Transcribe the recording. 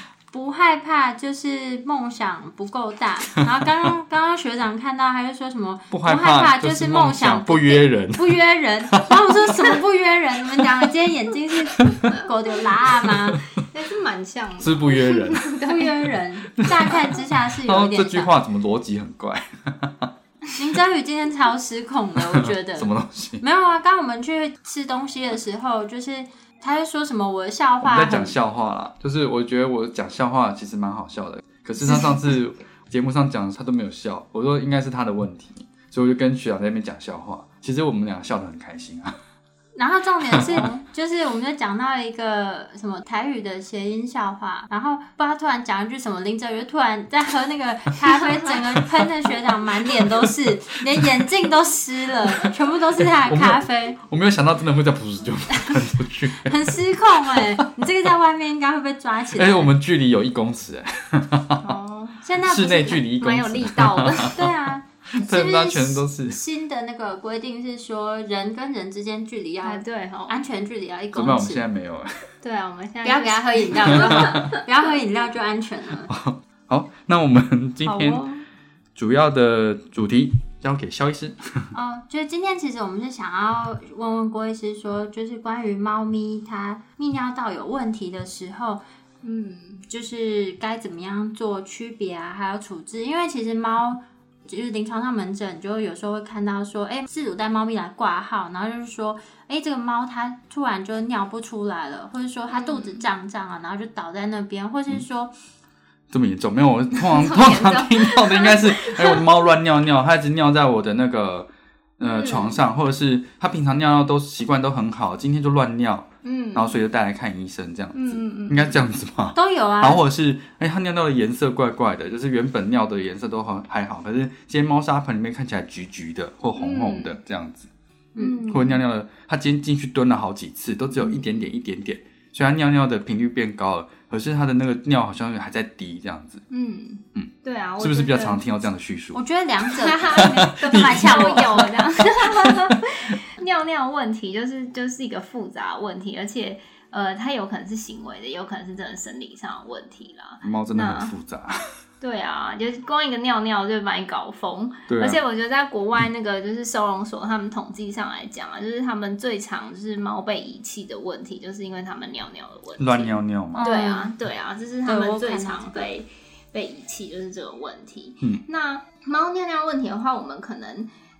不害怕，就是梦想不够大。然后刚刚刚刚学长看到，他就说什么不害害怕就就是梦想不约人。不约人，然后我说什么不约人？你们两个今天眼睛是狗丢拉吗？ 那是蛮像的。是不约人，不约人，乍看之下是然有一后哦这点句像。话怎么逻辑很怪？林真宇今天超失控的，我觉得 什么东西？没有啊。刚刚我们去吃东西的时候，就是他就说什么我的笑我话们在很讲笑话啦，就是我觉得我讲笑话其实蛮好笑的，可是他上 次节目上讲他都没有笑，我说应该是他的问题，所以我就跟学长在那边讲笑话，其实我们俩笑得很开心啊。 然后重点是， 就是我们就讲到一个什么台语的谐音笑话，然后不知道突然讲一句什么，林哲宇就突然在喝那个咖啡，整个喷的学长满脸都是，连眼镜都湿了，全部都是他的咖啡，哎我没有想到真的会这样噗就喷出 去，很失控哎、你这个在外面应该会被抓起来。而且我们距离有一公尺哎、哦，现在不是室内距离一公蛮有尺力，道 的。对 啊，对，是那全都是。新的那个规定是说人跟人之间距离要啊，对哦，安全距离要一怎么公办？我们现尺，在没有哎。对啊，我们现在不要给他喝饮料就好，不要喝饮料就安全了。好，那我们今好天哦。主要的主题交给肖医师。哦，就是今天其实我们是想要问问郭医师说，就是关于猫咪它泌尿道有问题的时候，嗯，就是该怎么样做区别啊，还有处置，因为其实猫。就是临床上门诊，就有时候会看到说，哎、饲主带猫咪来挂号，然后就是说，哎、这个猫它突然就尿不出来了，或者说它肚子胀胀啊，然后就倒在那边，或是说这么严重？没 有，我通常这通么严重常听到的应 该是，哎、我的猫乱尿尿，它一直尿在我的那个呃、嗯床上，或者是它平常尿尿都习惯都很好，今天就乱尿，嗯，然后所以就带来看医生这样子，嗯嗯嗯应该这样子吧？都有然啊，后或者是，哎、它尿尿的颜色怪怪的，就是原本尿的颜色都好还好，可是今天猫砂盆里面看起来橘橘的或红红的这样子，嗯或者尿尿的，它今天进去蹲了好几次，都只有一点点一点点，所以它尿尿的频率变高了，可是它的那个尿好像还在滴这样子，嗯嗯，对啊，我是不是比较觉得哦常？听到这样的叙述我？觉得两 者嗯哈哈，都蛮像都我有的。尿尿问题就是就是一个复杂问题，而且呃，它有可能是行为的，也有可能是真的生理上的问题啦。猫真的那很复杂，对啊，就是光一个尿尿就把你搞疯，对而啊且，我觉得在国外那个就是收容所，他们统计上来讲啊，就是他们最常就是猫被遗弃的问题，就是因为他们尿尿的问题。乱。尿尿嘛，对啊，对啊，这是他对我们有最看到常这个被被遗弃，就是这个问题。嗯，那猫尿尿问题的话，我们可能